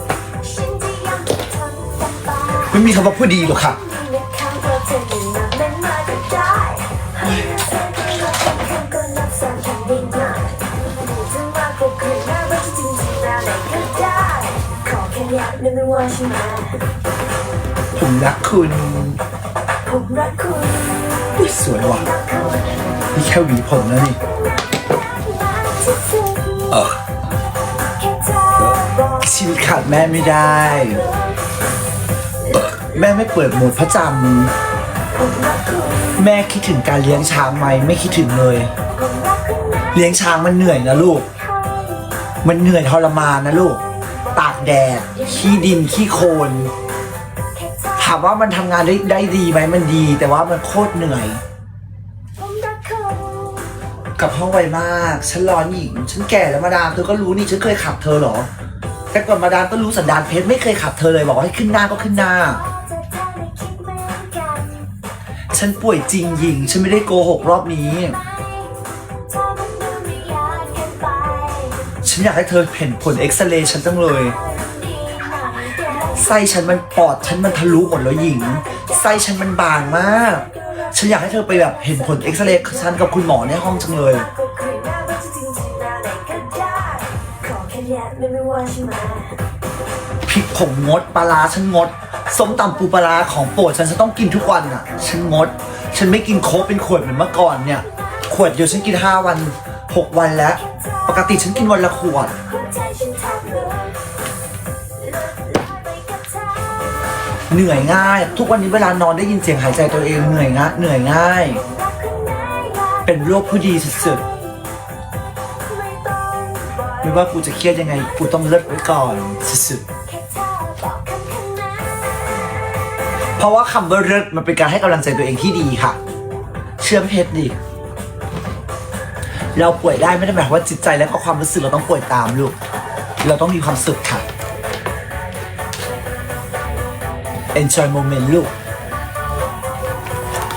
ฉันไม่มีคำว่าพูดดีหรอกค่ะอไม่นับมันมากเรับคำก็รับสารแค่นิดหน่อยถึงว่าก็คือน่ารักจริงๆแล้วไหนก็ได้ขอแค่อยากนึกไม่ว่าใช่ไหม ผมรักคุณ ผมรักคุณอุ๊ยสวยว่ะนี่แค่หวีผมแล้วนี่มากที่สุดเออแค่เธอบอกชีวิตขาดแม่ไม่ได้ แม่ไม่เปิดโหมดพระจันทร์ผมรักคุณแม่คิดถึงการเลี้ยงช้างไหมไม่คิดถึงเลยผมรักคุณนะเลี้ยงช้างมันเหนื่อยนะลูกให้มันเหนื่อยทรมานนะลูก ตากแดด ขี้ดิน ขี้โคลนแค่เธอ ถามว่ามันทำงานได้ได้ดีไหมมันดี แต่ว่ามันโคตรเหนื่อย ผมรักคุณกลับห้องไวมากฉันร้อนหญิงฉันแก่แล้วมาดามเธอก็รู้นี่ฉันเคยขับเธอเหรอ แต่ก่อนมาดามก็รู้สันดานเพชรไม่เคยขับเธอเลยบอกว่าให้ขึ้นหน้าก็ขึ้นหน้า จะเธอได้คิดเหมือนกันฉันป่วยจริงหญิง ฉันไม่ได้โกหกรอบนี้ ไหมเธอมันดูไม่ยากเกินไป ฉันอยากให้เธอเห็นผลเอ็กซเรย์ฉันจังเลย เไส้ฉันมันปอดฉันมันทะลุหมดแล้วหญิง ไส้ฉันมันบางมาก ฉันอยากให้เธอไปแบบเห็นผลเอ็กซเรย์ฉันกับคุณหมอในห้องจังเลยผิด้ขอแค่อยากนึกไม่ว่าใช่ไหมพริกผงงดปลาร้าฉันงด ส้มตำปูปลาร้าของโปรดฉันจะต้องกินทุกวันอะ ฉันงด ฉันไม่กินโค้กเป็นขวดเหมือนเมื่อก่อนเนี่ย ขวดเดียวฉันกินห้าวันหกวันแล้ว ปกติฉันกินวันละขวด เหนื่อยง่าย ทุกวันนี้เวลานอนได้ยินเสียงหายใจตัวเองเหนื่อยง่ายเหนื่อยง่าย เป็นโรคผู้ดีสุดไม่ต้องปล่อยๆไม่ว่ากูจะเครียดยังไงกูต้องเลิศไว้ก่อนสุดเธอบอกคำคำนั้นๆเพราะว่าคำว่าเลิศมันเป็นการให้กำลังใจตัวเองที่ดีค่ะ เชื่อเพชรดิเราป่วยได้ไม่ได้หมายความว่าจิตใจและก็ความรู้สึกเราต้องป่วยตามลูก เราต้องมีความสุขค่ะ enjoy moment ลูก